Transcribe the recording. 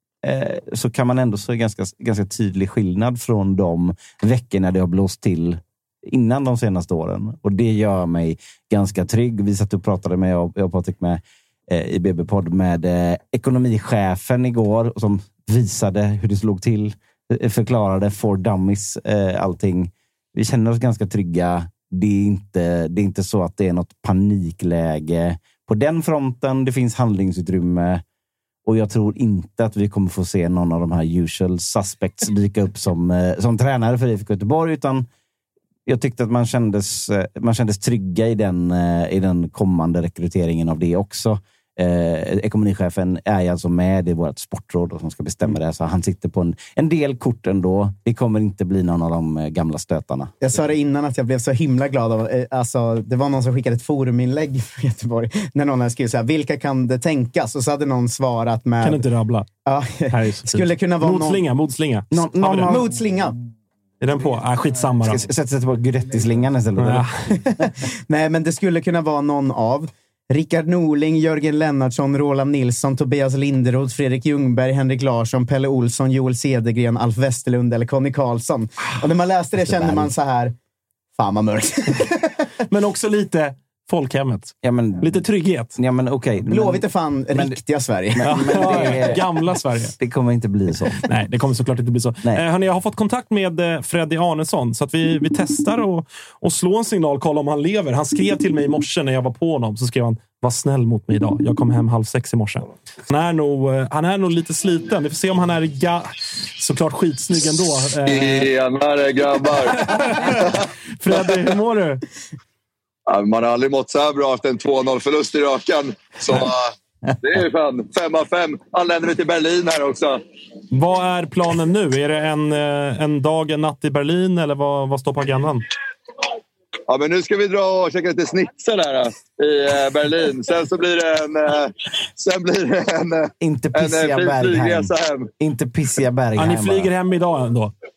eh, så kan man ändå se ganska, ganska tydlig skillnad från de veckor när det har blåst till innan de senaste åren. Och det gör mig ganska trygg. Vi satt och pratade med, jag jag och Patrik med eh, i BB-podd med eh, ekonomichefen igår som visade hur det slog till. Eh, Förklarade for dummies eh, allting. Vi känner oss ganska trygga. Det är, inte, det är inte så att det är något panikläge på den fronten. Det finns handlingsutrymme. Och jag tror inte att vi kommer få se någon av de här usual suspects dyka upp som, eh, som tränare för IFK Göteborg. Utan jag tyckte att man kändes, eh, man kändes trygga i den, eh, i den kommande rekryteringen av det också. Eh, ekonomichefen är alltså med i vårt sportråd och som ska bestämma det. Så han sitter på en, en del kort ändå. Det kommer inte bli någon av de eh, gamla stötarna. Jag sa det innan att jag blev så himla glad av... eh, Alltså, det var någon som skickade ett foruminlägg från Göteborg. När någon hade skrivit så här, vilka kan det tänkas? Och så hade någon svarat med... Kan du inte rabbla? Ja, Här skulle kunna vara Modslinga, någon... modslinga. Någon- Har vi någon Modslinga. Är den på? Ah, skitsamma då. Ska sätta sig på Guidetti-slingan istället. Ja. Nej, men det skulle kunna vara någon av Rickard Norling, Jörgen Lennartsson, Roland Nilsson, Tobias Linderoth, Fredrik Ljungberg, Henrik Larsson, Pelle Olsson, Joel Cedergren, Alf Westerlund eller Conny Karlsson. Och när man läste det kände man så här, fan vad mörkt. Men också lite folkhemmet. Ja, men, Lite trygghet. ja, men men- Blåvitt är fan riktiga Sverige. men, men det, Gamla Sverige. det kommer inte bli så. Nej, det kommer såklart inte bli så. Nej. Eh, hörni, jag har fått kontakt med eh, Freddy Arnesson, så att vi, vi testar och, och slå en signal, kolla om han lever. Han skrev till mig i morse när jag var på honom, så skrev han var snäll mot mig idag. Jag kom hem halv sex i morse. Han är nog, eh, han är nog lite sliten. Vi får se om han är ga- såklart skitsnygg ändå. Eh, Tjenare grabbar! Freddy, hur mår du? Man har aldrig mått så här bra efter en 2-0-förlust i rakan. Så äh, det är ju fan fem av fem. Anländer vi till Berlin här också. Vad är planen nu? Är det en, eh, en dag, en natt i Berlin eller vad, vad står på agendan? Ja, men nu ska vi dra och käka lite schnitzel här äh, i Berlin. Sen så blir det en, sen blir det en, Inte en pissiga fin Bergheim. flygresa hem. Inte pissiga Bergheim. Ja, ni flyger hem idag ändå?